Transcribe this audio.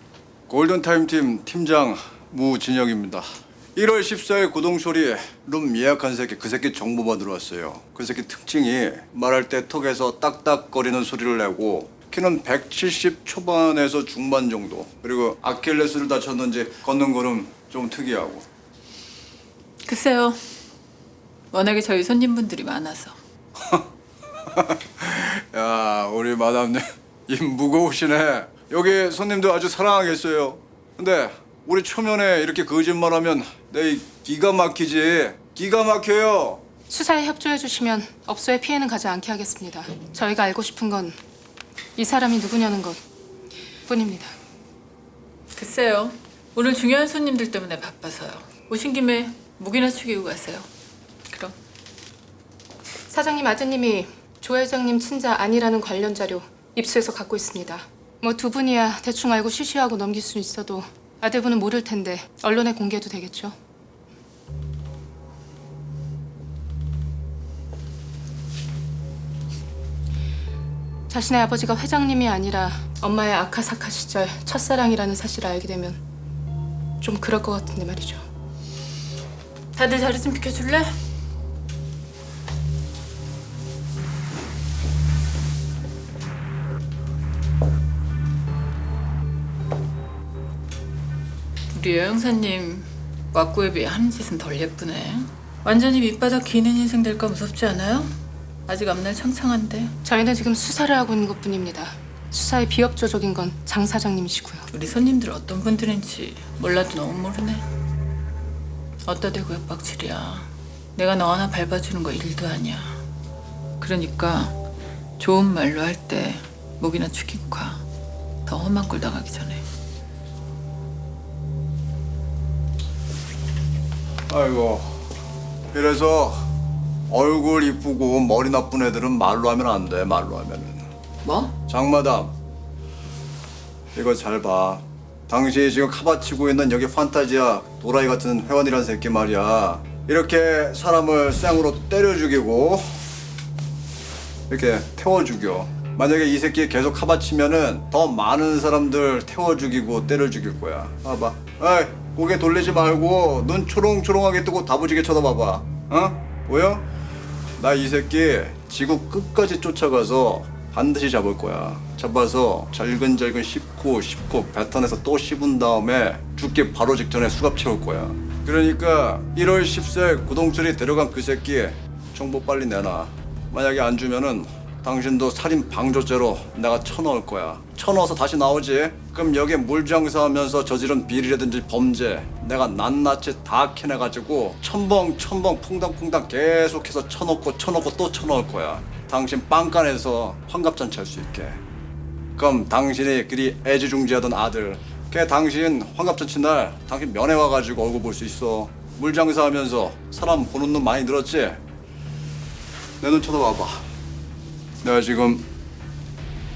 골든타임 팀 팀장 무진영입니다. 1월 14일 고동쇼리에 룸 예약한 새끼 그 새끼 정보 받으러 왔어요. 그 새끼 특징이 말할 때 턱에서 딱딱거리는 소리를 내고 키는 170 초반에서 중반 정도 그리고 아킬레스를 다쳤는지 걷는 걸음 좀 특이하고 글쎄요. 워낙에 저희 손님분들이 많아서. 야 우리 마담님 입 무거우시네 여기 손님들 아주 사랑하겠어요 근데 우리 초면에 이렇게 거짓말하면 내 기가 막히지 기가 막혀요 수사에 협조해 주시면 업소의 피해는 가지 않게 하겠습니다. 저희가 알고 싶은 건 이 사람이 누구냐는 것 뿐입니다. 글쎄요. 오늘 중요한 손님들 때문에 바빠서요. 오신 김에 무기나 축이고 가세요. 그럼. 사장님 아드님이 조 회장님 친자 아니라는 관련 자료 입수해서 갖고 있습니다. 뭐 두 분이야 대충 알고 쉬쉬하고 넘길 수 있어도 아들분은 모를 텐데 언론에 공개해도 되겠죠? 자신의 아버지가 회장님이 아니라 엄마의 아카사카 시절 첫사랑이라는 사실을 알게 되면 좀 그럴 것 같은데 말이죠. 다들 자리 좀 비켜줄래? 우리 여영사님 왁구에 비해 하는 짓은 덜 예쁘네. 완전히 밑바닥 기는 인생 될까 무섭지 않아요? 아직 앞날 창창한데 저희는 지금 수사를 하고 있는 것뿐입니다. 수사에 비협조적인 건 장 사장님이시고요. 우리 손님들 어떤 분들인지 몰라도 너무 모르네. 어따 대고 윽박질이야. 내가 너 하나 밟아주는 거 일도 아니야. 그러니까 좋은 말로 할 때 목이나 축이고 가. 더 험한 꼴 당하기 전에. 아이고. 이래서 얼굴 이쁘고 머리 나쁜 애들은 말로 하면 안 돼 말로 하면은. 뭐? 장마담. 이거 잘 봐. 당신이 지금 카바치고 있는 여기 판타지아 도라이 같은 회원이란 새끼 말이야. 이렇게 사람을 쌩으로 때려 죽이고 이렇게 태워 죽여 만약에 이 새끼 계속 카바치면은 더 많은 사람들 태워 죽이고 때려 죽일 거야 봐봐 에이 고개 돌리지 말고 눈 초롱초롱하게 뜨고 다부지게 쳐다봐봐 어? 보여? 나이 새끼 지구 끝까지 쫓아가서 반드시 잡을 거야. 잡아서 잘근잘근 씹고 씹고 뱉어내서 또 씹은 다음에 죽기 바로 직전에 수갑 채울 거야. 그러니까 1월 10세 구동철이 데려간 그 새끼 정보 빨리 내놔. 만약에 안 주면은 당신도 살인 방조죄로 내가 쳐넣을 거야. 쳐넣어서 다시 나오지. 그럼 여기에 물장사하면서 저지른 비리라든지 범죄 내가 낱낱이 다 캐내가지고 첨벙 첨벙 퐁당퐁당 계속해서 쳐넣고 쳐넣고 또 쳐넣을 거야. 당신 빵간에서 환갑잔치 할 수 있게. 그럼 당신이 그리 애지중지하던 아들 걔 당신 환갑잔치 날 당신 면회 와가지고 얼굴 볼 수 있어. 물장사하면서 사람 보는 눈 많이 늘었지? 내 눈 쳐다봐봐. 내가 지금